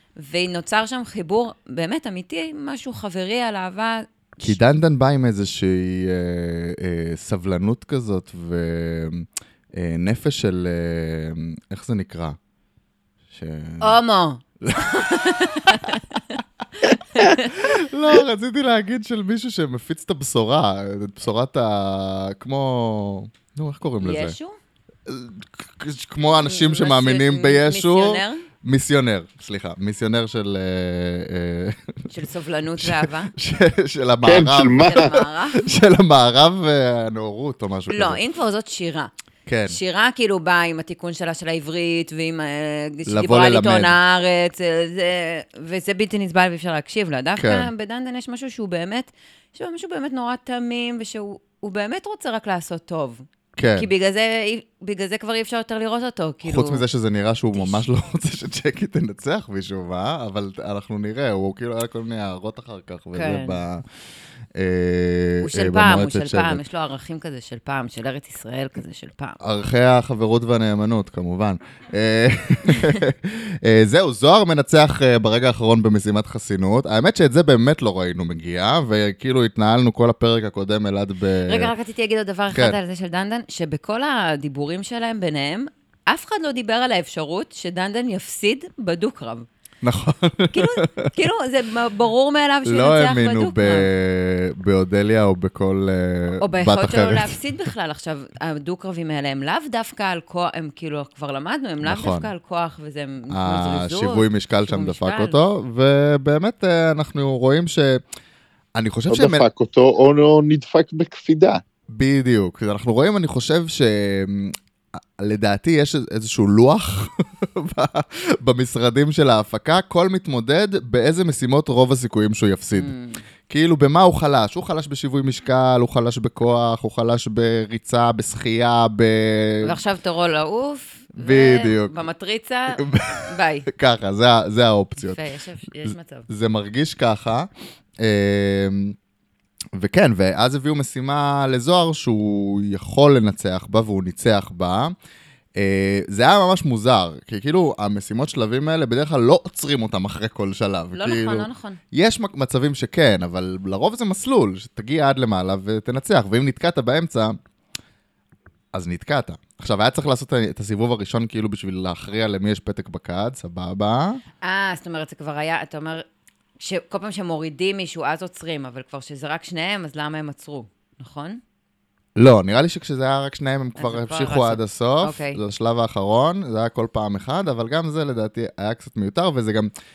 ונוצר שם חיבור באמת אמיתי, משהו חברי על אהבה. כי דנדן בא עם איזושהי אה, אה, סבלנות כזאת ונפש של, אה, איך זה נקרא? ש... הומו. לא, רציתי להגיד של מישהו שמפיץ את הבשורה, את בשורת ה... כמו... נו, איך קוראים לזה? ישו? כאילו כמו אנשים משהו- שמאמינים בישו. מיסיונר? מיסיונר, סליחה. מיסיונר של... אה, אה, של סובלנות ואהבה? של- של כן, המערב. של מה? של המערב? של המערב והנאורות או משהו כזה. לא, אם כבר זאת שירה. כן. שירה כאילו באה עם התיקון שלה של העברית, ועם... אה, לבוא שדיברה על ללמד. עיתון הארץ, אה, זה- וזה בלתי נסבל ואי אפשר להקשיב לה. דווקא כן. בדנדן יש משהו שהוא באמת, יש בו משהו באמת נורא תמים, ושהוא הוא באמת רוצה רק לעשות טוב. כן. כי בגלל זה, אי- בגלל זה כבר אי אפשר יותר לראות אותו, כאילו... חוץ מזה שזה נראה שהוא ממש לא רוצה שצ'קי תנצח מישהו, מה? אבל אנחנו נראה, הוא כאילו היה כל מיני הערות אחר כך, וזה כן. ב... אה, הוא אה, של פעם, הוא במועצת של שבט. פעם, יש לו ערכים כזה של פעם, של ארץ ישראל כזה של פעם. ערכי החברות והנאמנות, כמובן. אה, אה, זהו, זוהר מנצח אה, ברגע האחרון במשימת חסינות. האמת שאת זה באמת לא ראינו מגיע, וכאילו התנהלנו כל הפרק הקודם אלעד ב... רגע, רק רציתי להגיד עוד דבר אחד כן. על זה של דנדן, שבכל הדיבורים שלהם ביניהם, אף אחד לא דיבר על האפשרות שדנדן יפסיד בדו-קרב. נכון. כאילו, כאילו, זה ברור מאליו שהוא לא ינצח האמינו בדו-קרב. ב- באודליה או בכל אה, או בת ביכולת שלו אחרת. להפסיד בכלל. עכשיו, הדו-קרבים האלה הם לאו דווקא על כוח, הם כאילו, כבר למדנו, הם לאו נכון. אה, דווקא על כוח וזה הם כמו זריזות. השיווי משקל שם לא שיווי דפק משקל. אותו, ובאמת אה, אנחנו רואים ש... אני חושב לא שהם... דפק אותו, או לא נדפק בקפידה. בדיוק. אנחנו רואים, אני חושב ש... לדעתי יש איזשהו לוח ב- במשרדים של ההפקה, כל מתמודד באיזה משימות רוב הסיכויים שהוא יפסיד. Mm. כאילו, במה הוא חלש? הוא חלש בשיווי משקל, הוא חלש בכוח, הוא חלש בריצה, בשחייה, ב... ועכשיו תורו לעוף. ו- בדיוק. במטריצה, ביי. ככה, זה, ה- זה האופציות. יפה, יש יש מצב. זה מרגיש ככה. אמ, וכן, ואז הביאו משימה לזוהר שהוא יכול לנצח בה, והוא ניצח בה. אה, זה היה ממש מוזר, כי כאילו, המשימות שלבים האלה, בדרך כלל לא עוצרים אותם אחרי כל שלב. לא כאילו, נכון, לא נכון. יש מק- מצבים שכן, אבל לרוב זה מסלול, שתגיע עד למעלה ותנצח, ואם נתקעת באמצע, אז נתקעת. עכשיו, היה צריך לעשות את הסיבוב הראשון כאילו בשביל להכריע למי יש פתק בכד, סבבה. אה, זאת אומרת, זה כבר היה, אתה אומר, שכל פעם שמורידים מישהו, אז עוצרים, אבל כבר שזה רק שניהם, אז למה הם עצרו, נכון? לא, נראה לי שכשזה היה רק שניהם, הם כבר כבר המשיכו רצו. עד הסוף. אוקיי. זה השלב האחרון, זה היה כל פעם אחד, אבל גם זה לדעתי היה קצת מיותר, וזה גם